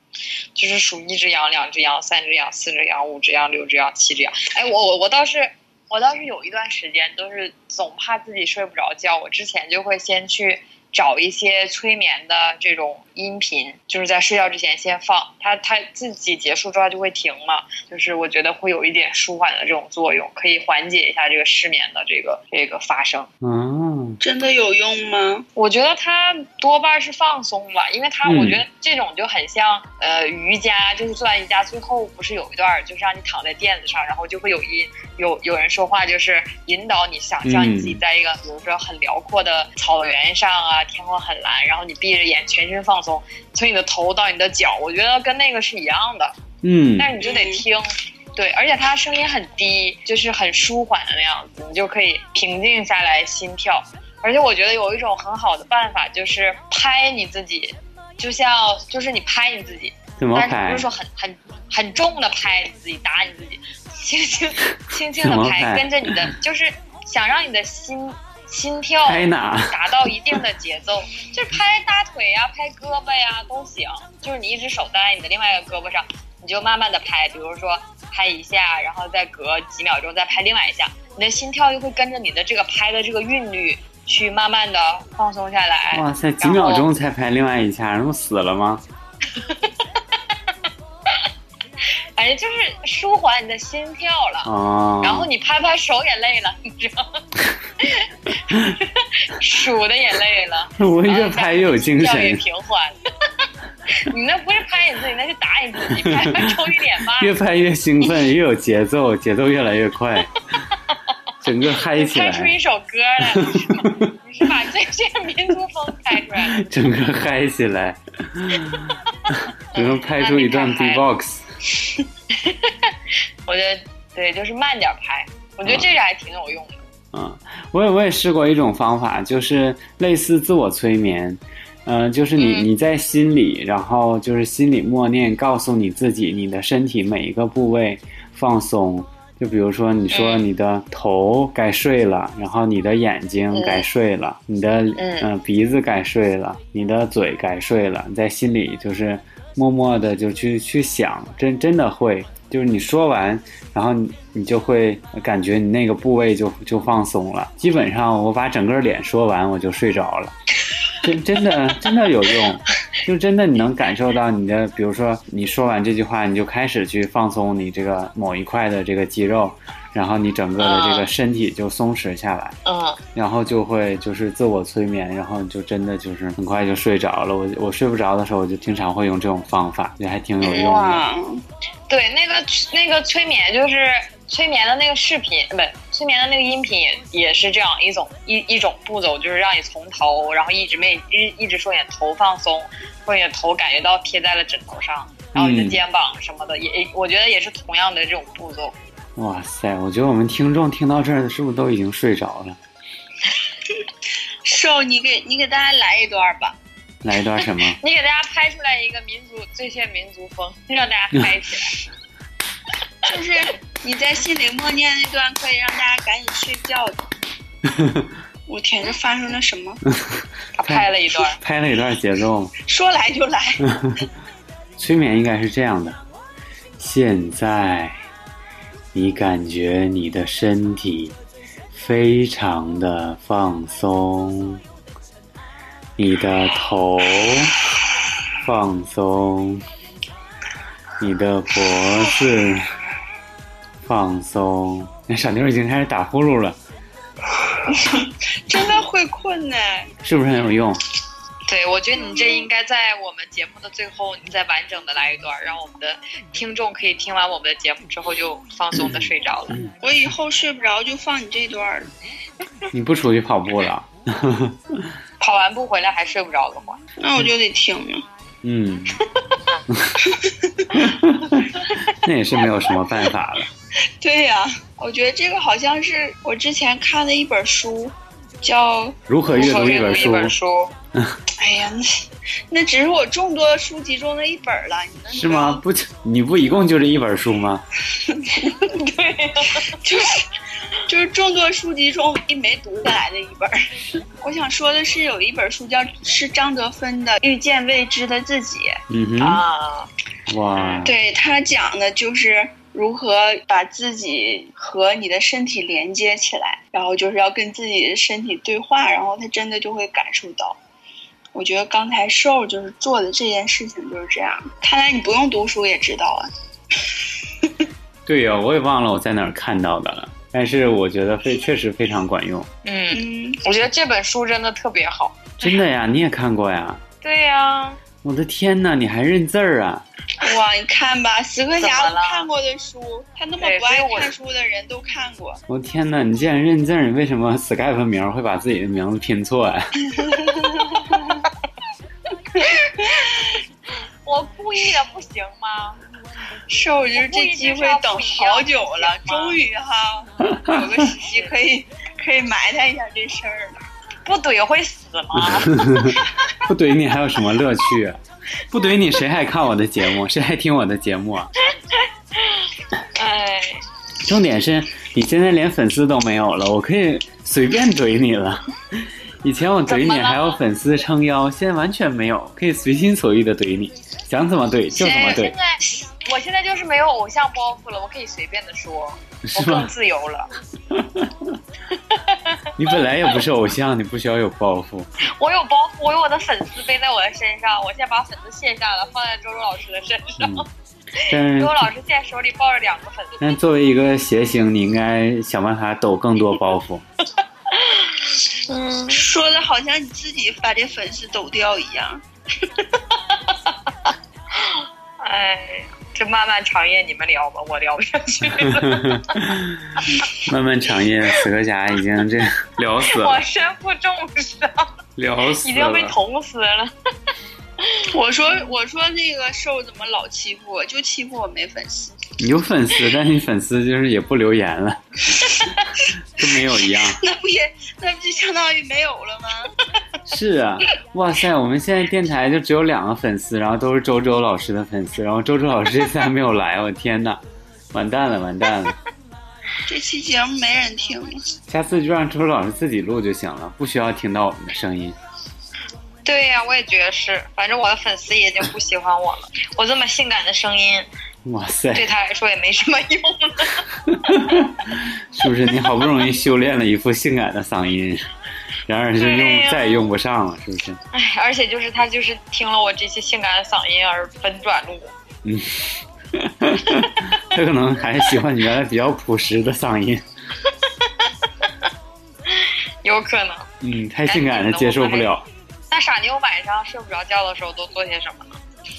就是数一只羊、两只羊、三只羊、四只羊、五只羊、六只羊、七只羊。哎，我我我倒是我倒是有一段时间都是总怕自己睡不着觉，我之前就会先去找一些催眠的这种音频，就是在睡觉之前先放，它它自己结束之后就会停嘛，就是我觉得会有一点舒缓的这种作用，可以缓解一下这个失眠的这个这个发生。嗯，真的有用吗？我觉得它多半是放松吧，因为它嗯我觉得这种就很像、呃瑜伽，就是做完瑜伽最后不是有一段儿就是让你躺在垫子上，然后就会有一有有人说话，就是引导你想象你自己嗯在一个、比如说很辽阔的草原上啊，天空很蓝，然后你闭着眼全身放松，从你的头到你的脚，我觉得跟那个是一样的。嗯但是你就得听，对，而且它声音很低，就是很舒缓的那样子，你就可以平静下来心跳。而且我觉得有一种很好的办法，就是拍你自己，就像就是你拍你自己，怎么但是不拍哎是？说很很很重的拍你自己打你自己，轻轻轻轻怎的么拍，拍跟着你的，就是想让你的心心跳拍哪？达到一定的节奏，就是拍大腿呀、拍胳膊呀、都行。就是你一只手搭在你的另外一个胳膊上，你就慢慢的拍，比如说拍一下，然后再隔几秒钟再拍另外一下，你的心跳就会跟着你的这个拍的这个韵律去慢慢的放松下来。哇塞，几哎然后秒钟才拍另外一下，那不死了吗？反正就是舒缓你的心跳了。哦，然后你拍拍手也累了，你知道吗？ 数的也累了， 我 哎越拍越有精然后越神，平缓。 你那不是拍你自己，那是打你自己，拍拍抽一脸吧。 越拍越兴奋，越有节奏，节奏越来越 快，整个嗨起开出来，一首歌来了，是吧 你是把这这个民族风开出来了。整个嗨起 来，只能拍出一段那你 B-box。我觉得对，就是慢点拍，我觉得这个还挺有用的。嗯，我也我也试过一种方法，就是类似自我催眠，嗯、就是你嗯你在心里，然后就是心里默念告诉你自己，你的身体每一个部位放松。就比如说，你说嗯你的头该睡了，然后你的眼睛嗯该睡了，你的嗯呃、鼻子该睡了，你的嘴该睡了，你在心里就是默默的就去去想，真真的会，就是你说完，然后你你就会感觉你那个部位就就放松了。基本上我把整个脸说完，我就睡着了，真真的真的有用，就真的你能感受到你的，比如说你说完这句话，你就开始去放松你这个某一块的这个肌肉，然后你整个的这个啊身体就松弛下来。嗯，然后就会就是自我催眠，然后就真的就是很快就睡着了。我我睡不着的时候，我就经常会用这种方法，也还挺有用啊的。哇，对，那个那个催眠就是催眠的那个视频，不，催眠的那个音频也也是这样一种一一种步骤，就是让你从头，然后一直没一一直说你的头放松，或者你的头感觉到贴在了枕头上，然后你的嗯肩膀什么的、也也，我觉得也是同样的这种步骤。哇塞，我觉得我们听众听到这儿，是不是都已经睡着了？瘦，你给你给大家来一段吧。来一段什么？你给大家拍出来一个民族最炫民族风，让大家拍起来。就是你在心里默念那段，可以让大家赶紧睡觉 的。我天，这发生了什么？他拍了一段儿，拍了一段节奏吗。说来就来。催眠应该是这样的：现在你感觉你的身体非常的放松，你的头放松，你的脖子放松。那小妞已经开始打呼噜了，真的会困呢。是不是很有用？对我觉得你这应该在我们节目的最后，你再完整的来一段儿，让我们的听众可以听完我们的节目之后就放松的睡着嗯了。我以后睡不着就放你这段了。你不出去跑步了？跑完步回来还睡不着的话，那我就得听了。嗯， 那也是没有什么办法了。对呀、我觉得这个好像是我之前看的一本书，叫……如何呃阅读一本一书？本书，哎呀，那那只是我众多书籍中的一本了。你们是吗？？不，你不一共就这一本书吗？对，就是就是众多书籍中一没读下来的一本儿。我想说的是，有一本书叫是张德芬的《遇见未知的自己嗯哼，啊，哇，》，对他讲的就是。如何把自己和你的身体连接起来，然后就是要跟自己的身体对话，然后他真的就会感受到。我觉得刚才瘦就是做的这件事情就是这样。看来你不用读书也知道啊。对呀、我也忘了我在哪儿看到的了，但是我觉得非确实非常管用，嗯，嗯，我觉得这本书真的特别好。真的呀，你也看过呀？对呀、我的天呐，你还认字儿啊？ 哇，你看吧，死磕侠怎么都了看过的书，他那么对不爱所以我看书的人都看过。我、天呐，你既然认字儿，你为什么 Skype 名儿会把自己的名字拼错啊呀、我故意的不行吗？瘦就是这机会等好久了，我故终于哈，有个时机可以可以埋汰一下这事儿了。不怼会死吗？ 不怼你还有什么乐趣、啊？不怼你谁还看我的节目？谁还听我的节目啊？哎，重点是你现在连粉丝都没有了，我可以随便怼你了。 以前我怼你怎么了还有粉丝撑腰，现在完全没有，可以随心所欲的怼你，想怎么怼就怎么怼，现 在我现在就是没有偶像包袱了，我可以随便的说，我是更吗？自由了。你本来也不是偶像，你不需要有包袱。我有包袱，我有我的粉丝背在我的身上，我现在把粉丝卸下了，放在周周老师的身上。嗯，但周是周老师现在手里抱着两个粉丝，但作为一个谐星，你应该想办法抖更多包袱。嗯，说的好像你自己把这粉丝抖掉一样。哎，这漫漫长夜你们聊吧，我聊不下去了，漫漫长夜，死磕侠已经这 聊死我了，身负重伤，聊死已经被了。捅死了。我说我说那个瘦怎么老欺负我，就欺负我没粉丝。 你有粉丝，但你粉丝就是也不留言了， 跟没有一样。那不也那不就相当于没有了吗？是啊，哇塞，我们现在电台就只有两个粉丝，然后都是周周老师的粉丝，然后周周老师这 次还没有来，我天呐，完蛋了，完蛋了，这期节目没人听了。下次就让周周老师自己录就行了，不需要听到我们的声音。对呀、我也觉得是，反正我的粉丝也已经不喜欢我了，我这么性感的声音哇塞，对他来说也没什么用了。是不是你好不容易修炼了一副性感的嗓音，然而就对用呀再也用不上了，是不是？哎，而且就是他就是听了我这些性感的嗓音而分转路。他可能还是喜欢你原来比较朴实的嗓音，有可能。嗯，太性感了，接受不了。那傻妞晚上睡不着觉的时候都做些什么呢？